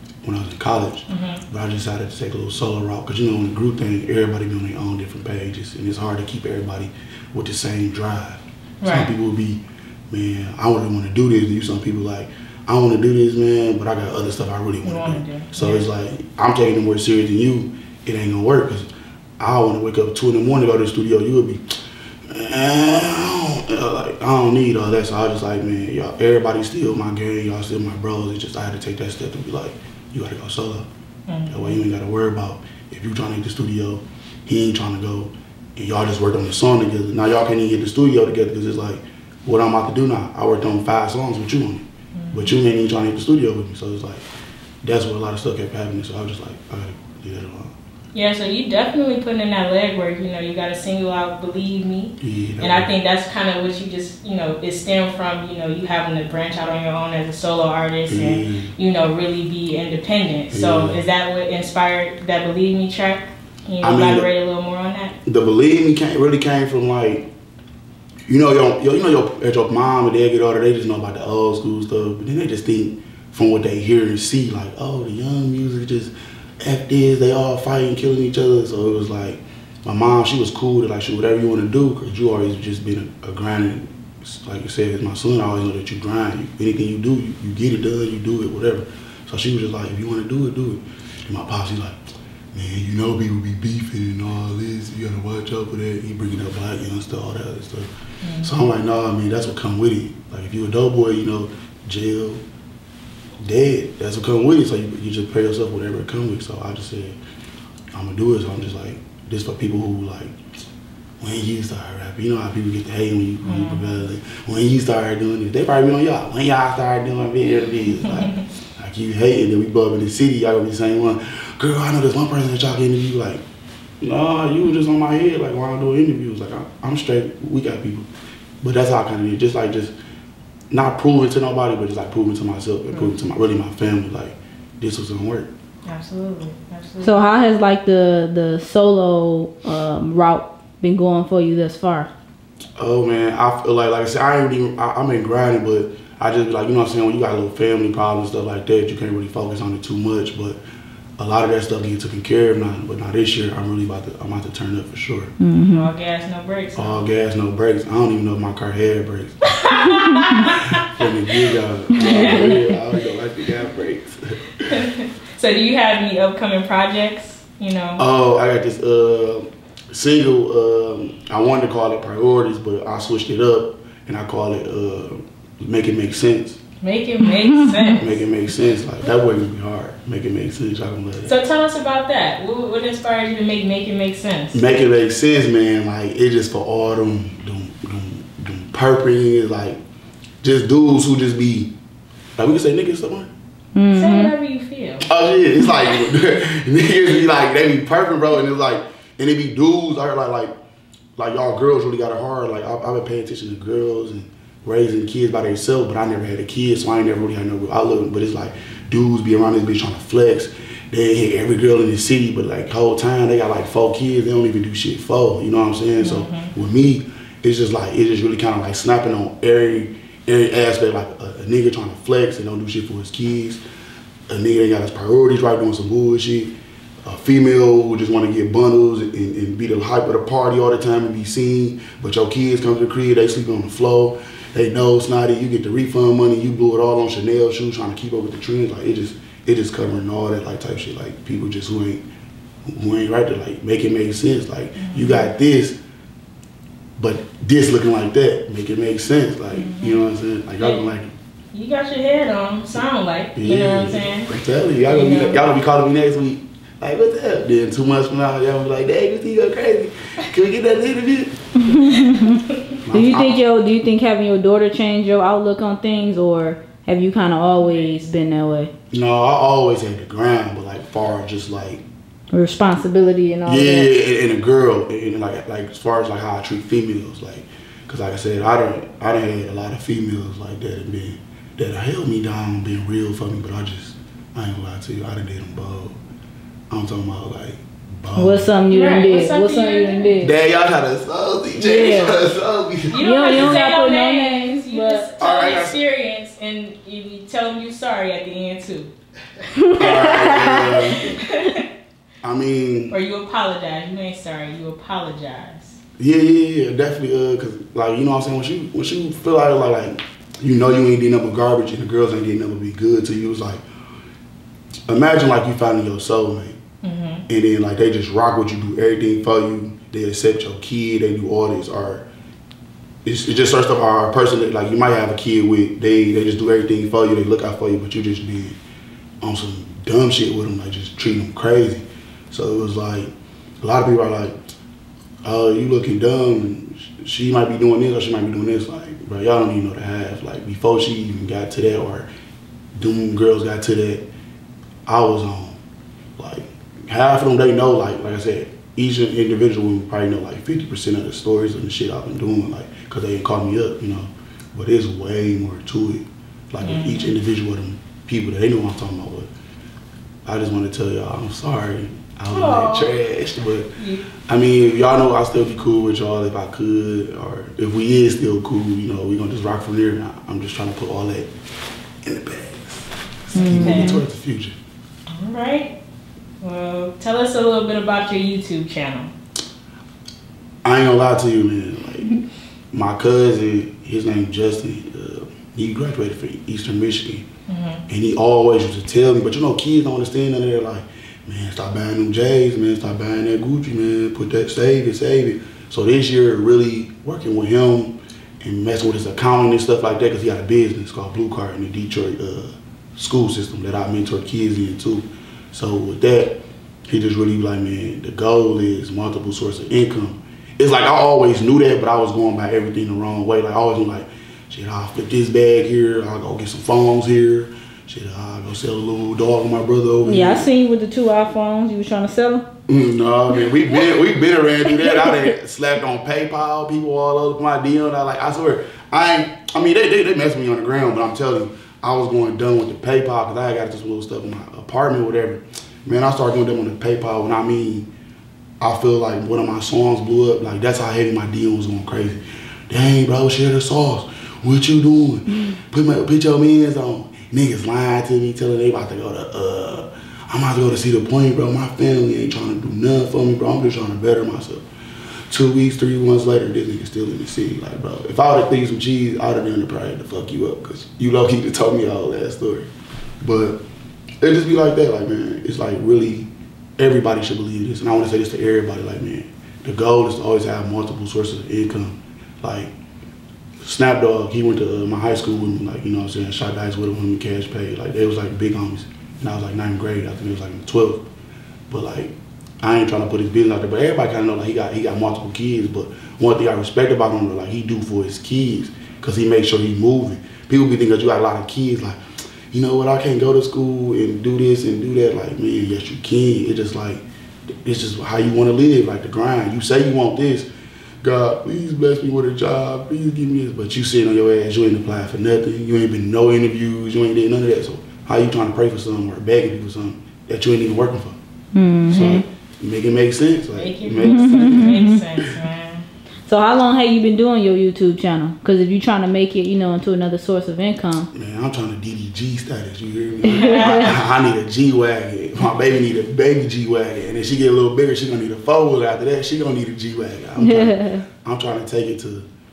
when I was in college. Mm-hmm. But I decided to take a little solo route because you know in the group thing, everybody be on their own different pages, and it's hard to keep everybody with the same drive. Right. Some people will be, man, I really want to do this. And you some people like, I want to do this, man, but I got other stuff I really want to do. do, So yeah. it's like I'm taking it more serious than you. It ain't gonna work because I want to wake up two in the morning to go to the studio. You would be. I don't, like I don't need all that, so I was just like, man, y'all, everybody still my gang, y'all still my bros. It's just I had to take that step to be like, you gotta go solo. Mhm. That way you ain't gotta worry about if you trying to hit the studio, he ain't trying to go, and y'all just worked on the song together. Now y'all can't even get the studio together because it's like, what I'm about to do now. I worked on five songs with you on it, but you ain't even trying to hit the studio with me. So it's like, that's where a lot of stuff kept happening. So I was just like, I gotta leave that alone. Yeah, so you definitely putting in that legwork. You know, you got to single out "Believe Me," Yeah, and I think that's kind of what you just, you know, it stemmed from, you know, you having to branch out on your own as a solo artist and, you know, really be independent. So is that what inspired that "Believe Me" track? Can you I mean, elaborate a little more on that? the believe me came really came from like you know your, your you know your as your mom and dad get older, they just know about the old school stuff, but then they just think from what they hear and see, like, oh, the young music just F this, they all fighting, killing each other. So it was like, my mom, she was cool to like, shoot, whatever you want to do, because you always just been a, a grinding, like you said, as my son, I always know that you grind. Anything you do, you, you get it done, you do it, whatever. So she was just like, if you want to do it, do it. And my pops, he's like, man, you know people be beefing and all this, you gotta watch out for that. He bringing up black youngster, all that other stuff. Mm-hmm. So I'm like, no, I mean, that's what come with it. Like, if you a dope boy, you know, jail, dead. That's what come with it. So you, you just pay yourself whatever it come with. So I just said, I'm gonna do it. So I'm just like, this for people who like, when you start rapping, you know how people get to hate when you, when you. Mm-hmm. Like, when you start doing this, they probably be on y'all. When y'all start doing video videos, like, like you hating, then we blow up in the city, y'all gonna be the same one. Girl, I know there's one person that y'all can interview. Like, nah, you was just on my head. Like, while I'm doing interviews, like, I, I'm straight. We got people. But that's how I kind of did. Just like, just not proving to nobody, but just like proving to myself and proving to my really my family, like, this was gonna work. Absolutely. Absolutely. So how has like the the solo um, route been going for you thus far? Oh man, I feel like like I said, I ain't even I, I'm in grinding, but I just be like you know what I'm saying when you got a little family problems stuff like that, you can't really focus on it too much. But a lot of that stuff get taken care of now. But now this year, I'm really about to I'm about to turn up for sure. All gas, no brakes. All gas, no brakes. I don't even know if my car had brakes. Let me give y'all. I don't like the got brakes. So, do you have any upcoming projects? You know. Oh, I got this uh, single. Um, I wanted to call it Priorities, but I switched it up and I call it uh, Make It Make Sense. Make it make sense. Make it make sense. Like that wouldn't be hard. Make it make sense. Y'all can let it. So tell us about that. What, what inspired you to make make it make sense? Make it make sense, man. Like it just for all them them them, them perping, like just dudes who just be like we can say niggas somewhere. Say mm-hmm. whatever you feel. Oh yeah, it's like niggas be like they be perfect, bro, and it's like and it be dudes. I heard like like like y'all girls really got it hard. Like I, I've been paying attention to girls and raising kids by themselves, but I never had a kid, so I ain't never really had no real outlook. But it's like dudes be around this bitch trying to flex. They hit every girl in the city, but like whole time they got like four kids. They don't even do shit for. You know what I'm saying? So mm-hmm. with me, it's just like it's just really kind of like snapping on every every aspect. Like a, a nigga trying to flex and don't do shit for his kids. A nigga ain't got his priorities right, doing some bullshit. A female who just want to get bundles and, and be the hype of the party all the time and be seen, but your kids come to the crib, they sleeping on the floor. They know snotty, you get the refund money, you blew it all on Chanel shoes, trying to keep up with the trends. Like it just, it just covering all that like type shit. Like people just who ain't, who ain't right to like make it make sense. Like you got this, but this looking like that, make it make sense. Like you know what I'm saying? Like y'all gonna like it. You got your head on. Sound like. You know what I'm saying? I'm telling you, y'all gonna, be, y'all gonna be calling me next week. Like, what's up? Then two months from now, y'all gonna be like, dang, this thing go crazy. Can we get that interview? Do you think your do you think having your daughter change your outlook on things, or have you kind of always been that way? No, I always had the ground, but like far just like Responsibility and all yeah, that. and, and a girl, and like like as far as like how I treat females, like, cause like I said, I don't I don't had a lot of females like that and been that held me down, been real for me, but I just I ain't gonna lie to you, I done did them both. I'm talking about like both. What's something you done Right, did? what's something What's something you you done done did? Dad, y'all try to soul me, Jay. Yeah. Try to. You don't You don't- have you to don't say gotta no put no names. names, You but- just tell Alright, the experience and you, you tell them you sorry at the end too. Alright, um, I mean, Or you apologize. You ain't sorry. You apologize. yeah, yeah, yeah, definitely. Uh, cause like you know what I'm saying, when she when she feel like like like you know you ain't did nothing but garbage and the girls ain't did nothing but be good to you, it's like imagine like you finding your soulmate. Mm-hmm. and then like they just rock with you, do everything for you. They accept your kid, they do all this. Or it's, it's just such stuff. Or a person that like you might have a kid with, they they just do everything for you. They look out for you, but you just be on some dumb shit with them, like just treating them crazy. So it was like a lot of people are like, "Oh, you looking dumb." She might be doing this, or she might be doing this. Like, bro, y'all don't even know the half. Like before she even got to that, or them girls got to that, I was on like half of them they know like like I said each individual will probably know like 50% of the stories and the shit I've been doing like because they ain't called me up you know but there's way more to it like with each mm-hmm. individual of them people that they know what I'm talking about but I just want to tell y'all I'm sorry I was that trash but I mean, y'all know I'll still be cool with y'all if I could, or if we is still cool, you know, we gonna just rock from there. Now, I'm just trying to put all that in the bags. So keep moving towards the future. All right. Well, tell us a little bit about your YouTube channel. I ain't gonna lie to you, man. Like my cousin, his name Justin. Uh, he graduated from Eastern Michigan, and he always used to tell me. But you know, kids don't understand that. They're like, man, stop buying them J's, man. Stop buying that Gucci, man. Put that, save it, save it. So this year, really working with him and messing with his accounting and stuff like that, because he got a business called Blue Card in the Detroit uh, school system that I mentor kids in too. So with that, he just really like, man, the goal is multiple source of income. It's like I always knew that, but I was going by everything the wrong way. Like I always knew like, shit, I'll flip this bag here, I'll go get some phones here, shit, I'll go sell a little dog with my brother over Yeah, I seen you with the two iPhones. You was trying to sell them. Mm, no, man, we been we been around do that. I done slapped on PayPal, people all over my DM. I like, I swear, I ain't. I mean, they they, they messed me on the ground, but I'm telling you, I was going done with the PayPal because I got this little stuff in my apartment, whatever. Man, I started doing them on the PayPal when I mean, I feel like one of my songs blew up. Like that's how heavy my DM was going crazy. Dang, bro, share the sauce. What you doing? Put my put your mans on. Niggas lying to me, telling they about to go to uh. I'm about to go to see the point, bro. My family ain't trying to do nothing for me, bro. I'm just trying to better myself. Two weeks, three months later, this nigga still in the city. Like, bro, if I would have things some cheese, I would have done the probably to fuck you up, cause you low key to told me all that story. But it just be like that, like man, it's like really everybody should believe this, and I want to say this to everybody, like man, the goal is to always have multiple sources of income. Like Snap Dog, he went to uh, my high school with me, like you know what I'm saying, shot dice with him, Cash Pay, like they was like big homies, and I was like ninth grade, I think it was like 12th, but like I ain't trying to put his business out there, but everybody kind of know like he got he got multiple kids. But one thing I respect about him, like he do for his kids, cause he make sure he moving. People be thinking that you got a lot of kids, like you know what, I can't go to school and do this and do that. Like man, yes you can. It's just like it's just how you want to live, like the grind. You say you want this. God, please bless me with a job. Please give me this. But you sitting on your ass, you ain't applying for nothing. You ain't been no interviews. You ain't did none of that. So how you trying to pray for something or begging people for something that you ain't even working for? Mm-hmm. So make it make sense. Like, Make it make- make sense. Makes sense, man. So how long have you been doing your YouTube channel? Because if you're trying to make it, you know, into another source of income, Man, I'm trying to DDG status. You hear me? I, I need a G wagon. My baby need a baby G wagon, and if she get a little bigger, she gonna need a four. After that, she gonna need a G wagon. I'm, trying, I'm trying to take it to